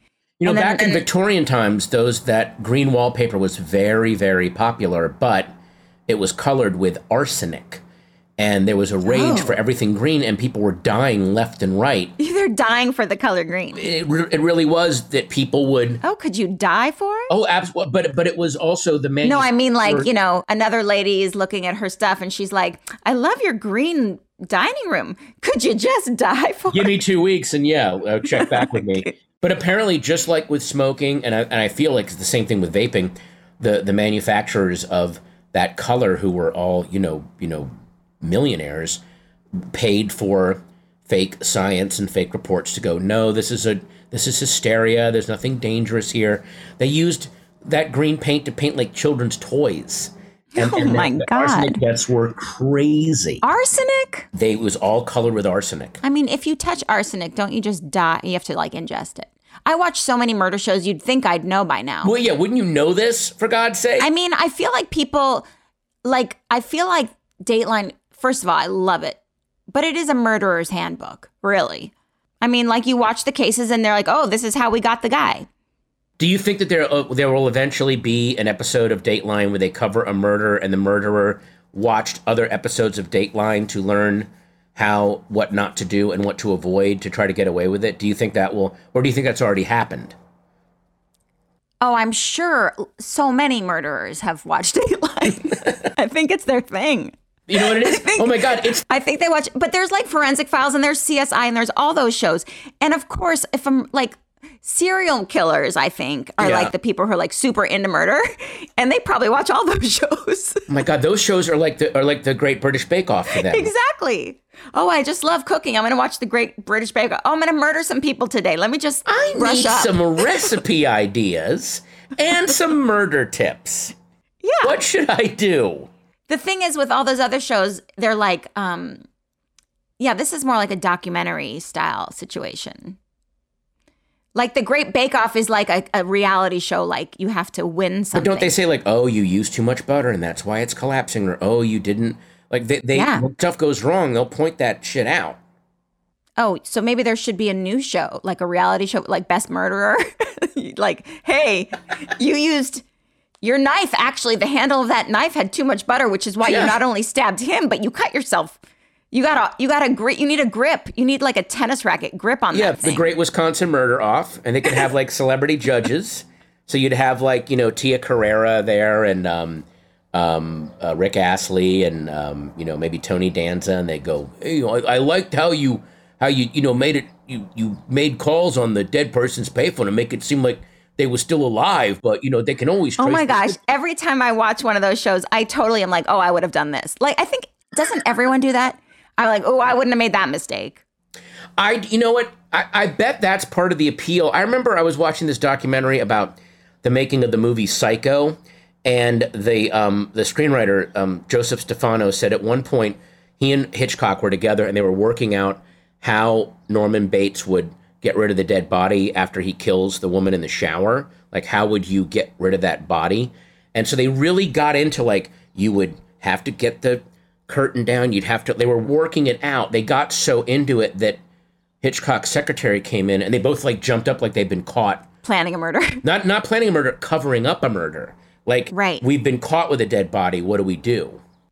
You know, And then- back in and- Victorian times, those that green wallpaper was very, very popular, but it was colored with arsenic, and there was a Oh. range for everything green, and people were dying left and right. they're dying for the color green It, re- it really was that people would. oh could you die for it Oh, absolutely! But but it was also the man. No, I mean like, you know, another lady is looking at her stuff and she's like, I love your green dining room. Could you just die for give me two weeks and yeah uh, check back with me but apparently just like with smoking and I, and I feel like it's the same thing with vaping the the manufacturers of that color who were all you know you know millionaires paid for fake science and fake reports to go no this is a this is hysteria there's nothing dangerous here they used that green paint to paint like children's toys and, Oh my the God. arsenic deaths were crazy arsenic? they it was all colored with arsenic I mean, if you touch arsenic, don't you just die? You have to like ingest it. I watch so many murder shows, you'd think I'd know by now. Well, yeah, wouldn't you know this, for God's sake? I mean, I feel like people, like, I feel like Dateline, first of all, I love it, but it is a murderer's handbook, really. I mean, like, you watch the cases and they're like, oh, this is how we got the guy. Do you think that there uh, there will eventually be an episode of Dateline where they cover a murder and the murderer watched other episodes of Dateline to learn how what not to do and what to avoid to try to get away with it? Do you think that will, or do you think that's already happened? Oh, I'm sure so many murderers have watched Dateline. I think it's their thing. You know what it is? oh my God, it's I think they watch, but there's like Forensic Files and there's CSI and there's all those shows. And of course, if I'm like serial killers, I think are Yeah. like the people who are like super into murder, and they probably watch all those shows. oh my God, those shows are like the are like the Great British Bake Off for them. exactly. Oh, I just love cooking. I'm going to watch the Great British Bake Off. Oh, I'm going to murder some people today. Let me just I brush need up. some recipe ideas and some murder tips. Yeah. What should I do? the thing is with all those other shows they're like um yeah this is more like a documentary style situation like the great bake off is like a, a reality show like you have to win But something don't they say like, "Oh, you used too much butter and that's why it's collapsing," or "Oh, you didn't"? Like they, they Yeah. when stuff goes wrong, they'll point that shit out. oh so maybe there should be a new show like a reality show like best murderer like hey you used your knife actually the handle of that knife had too much butter which is why Yeah. you not only stabbed him but you cut yourself you got to you got a grip you need a grip you need like a tennis racket grip on Yeah, that the thing. Great Wisconsin Murder Off, and they could have like celebrity judges. So you'd have like you know Tia Carrera there, and um, um, uh, Rick Astley, and um, you know maybe Tony Danza, and they go, "Hey, I, I liked how you how you you know made it you you made calls on the dead person's payphone to make it seem like they were still alive, but you know they can always." Oh trace my this- gosh. Every time I watch one of those shows, I totally am like, oh, I would have done this. Like, I think, doesn't everyone do that? I'm like, oh, I wouldn't have made that mistake. I, you know what? I, I bet that's part of the appeal. I remember I was watching this documentary about the making of the movie Psycho, and the um, the screenwriter um, Joseph Stefano said at one point he and Hitchcock were together and they were working out how Norman Bates would get rid of the dead body after he kills the woman in the shower. Like, how would you get rid of that body? And so they really got into like you would have to get the curtain down. You'd have to. They were working it out. They got so into it that Hitchcock's secretary came in, and they both like jumped up like they've been caught. Planning a murder. Not not planning a murder, covering up a murder. Like Right. we've been caught with a dead body. What do we do?